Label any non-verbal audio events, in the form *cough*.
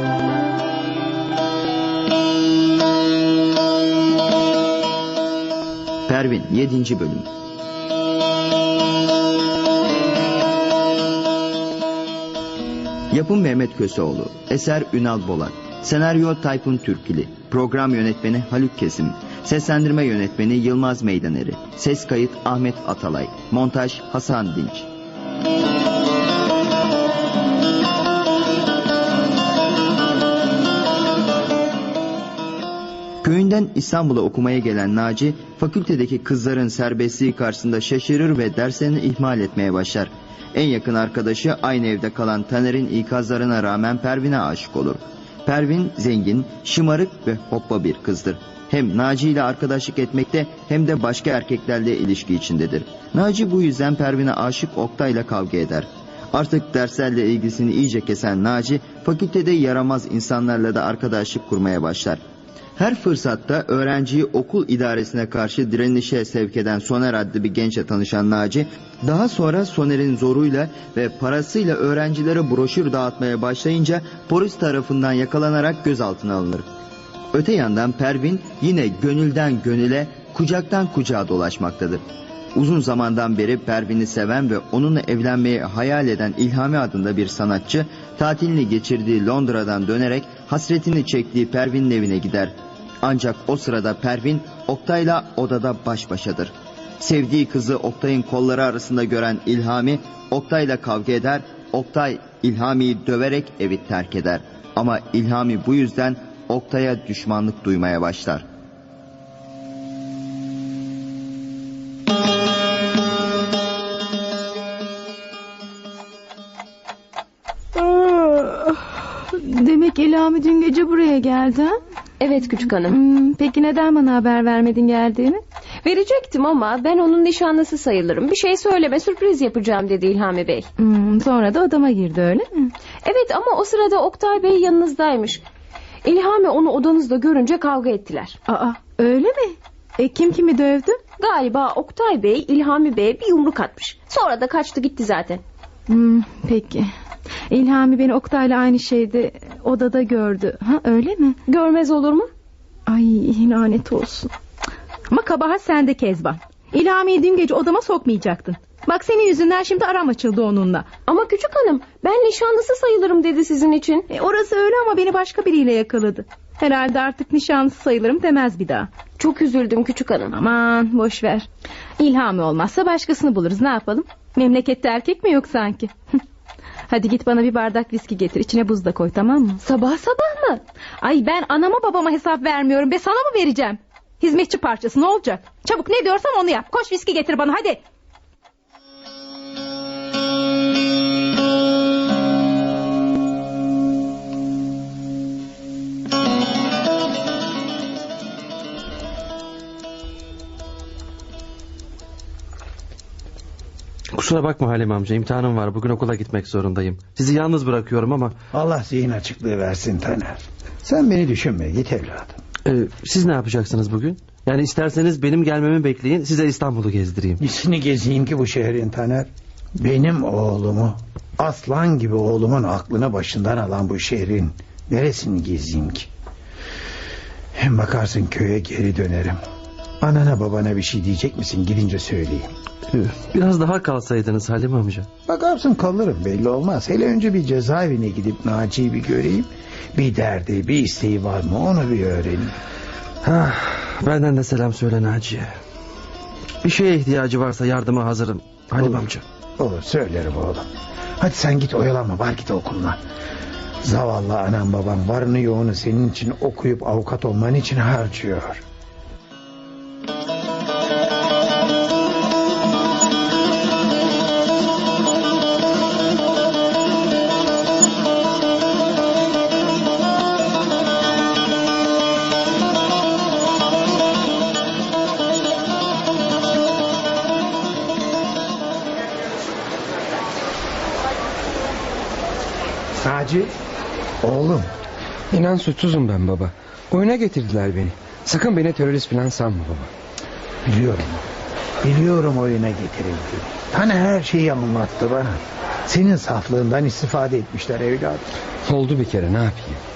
Pervin 7. Bölüm. Yapım Mehmet Köseoğlu Eser Ünal Bolat. Senaryo Tayfun Türkili. Program Yönetmeni Haluk Kesim. Seslendirme Yönetmeni Yılmaz Meydaneri. Ses Kayıt Ahmet Atalay. Montaj Hasan Dinç Köyünden İstanbul'a okumaya gelen Naci, fakültedeki kızların serbestliği karşısında şaşırır ve derslerini ihmal etmeye başlar. En yakın arkadaşı aynı evde kalan Taner'in ikazlarına rağmen Pervin'e aşık olur. Pervin zengin, şımarık ve hoppa bir kızdır. Hem Naci ile arkadaşlık etmekte hem de başka erkeklerle ilişki içindedir. Naci bu yüzden Pervin'e aşık Oktay'la kavga eder. Artık derslerle ilgisini iyice kesen Naci, fakültede yaramaz insanlarla da arkadaşlık kurmaya başlar. Her fırsatta öğrenciyi okul idaresine karşı direnişe sevk eden Soner adlı bir gençle tanışan Naci, daha sonra Soner'in zoruyla ve parasıyla öğrencilere broşür dağıtmaya başlayınca polis tarafından yakalanarak gözaltına alınır. Öte yandan Pervin yine gönülden gönüle, kucaktan kucağa dolaşmaktadır. Uzun zamandan beri Pervin'i seven ve onunla evlenmeyi hayal eden İlhami adında bir sanatçı, tatilini geçirdiği Londra'dan dönerek hasretini çektiği Pervin'in evine gider. Ancak o sırada Pervin Oktay'la odada baş başadır. Sevdiği kızı Oktay'ın kolları arasında gören İlhami Oktay'la kavga eder. Oktay İlhami'yi döverek evi terk eder. Ama İlhami bu yüzden Oktay'a düşmanlık duymaya başlar. Demek Elami dün gece buraya geldi ha? Evet küçük hanım. Hmm, peki neden bana haber vermedin geldiğini? Verecektim ama ben onun nişanlısı sayılırım. Bir şey söyleme sürpriz yapacağım dedi İlhami Bey. Hmm, sonra da odama girdi öyle mi? Evet ama o sırada Oktay Bey yanınızdaymış. İlhami onu odanızda görünce kavga ettiler. Aa öyle mi? E, kim kimi dövdü? Galiba Oktay Bey İlhami Bey'e bir yumruk atmış. Sonra da kaçtı gitti zaten. Hmm, peki. İlhami beni Oktay'la aynı şeyde odada gördü. Ha öyle mi? Görmez olur mu? Ay lanet olsun. Ama kabahat sende Kezban. İlhami'yi dün gece odama sokmayacaktın. Bak senin yüzünden şimdi aram açıldı onunla. Ama küçük hanım ben nişanlısı sayılırım dedi sizin için. E, orası öyle ama beni başka biriyle yakaladı. Herhalde artık nişanlısı sayılırım demez bir daha. Çok üzüldüm küçük hanım. Aman boş ver. İlhami olmazsa başkasını buluruz ne yapalım? Memlekette erkek mi yok sanki? *laughs* Hadi git bana bir bardak viski getir içine buz da koy tamam mı? Sabah sabah mı? Ay ben anama babama hesap vermiyorum be sana mı vereceğim? Hizmetçi parçası ne olacak? Çabuk ne diyorsam onu yap. Koş viski getir bana hadi. Kusura bakma Halim amca imtihanım var bugün okula gitmek zorundayım. Sizi yalnız bırakıyorum ama Allah zihin açıklığı versin Taner. Sen beni düşünme git evladım. e, siz ne yapacaksınız bugün? Yani isterseniz benim gelmemi bekleyin size İstanbul'u gezdireyim. Nesini gezeyim ki bu şehrin Taner? Benim oğlumu aslan gibi oğlumun aklını başından alan bu şehrin neresini gezeyim ki? Hem bakarsın köye geri dönerim. Anana babana bir şey diyecek misin gidince söyleyeyim. E, Biraz daha kalsaydınız Halim amca. Bakarsın kalırım belli olmaz. Hele önce bir cezaevine gidip Naci'yi bir göreyim. Bir derdi bir isteği var mı onu bir öğreneyim. Ah, benden de selam söyle Naciye. Bir şeye ihtiyacı varsa yardıma hazırım Halim Olur. amca. Olur söylerim oğlum. Hadi sen git oyalanma var git okuluna. Zavallı anam babam varını yoğunu senin için okuyup avukat olman için harcıyor. Naci oğlum İnan suçsuzum ben baba. Oyuna getirdiler beni. Sakın beni terörist falan sanma baba. biliyorum. Biliyorum oyuna getirildi. Hani her şeyi anlattı bana. Senin saflığından istifade etmişler evladım. Oldu bir kere ne yapayım?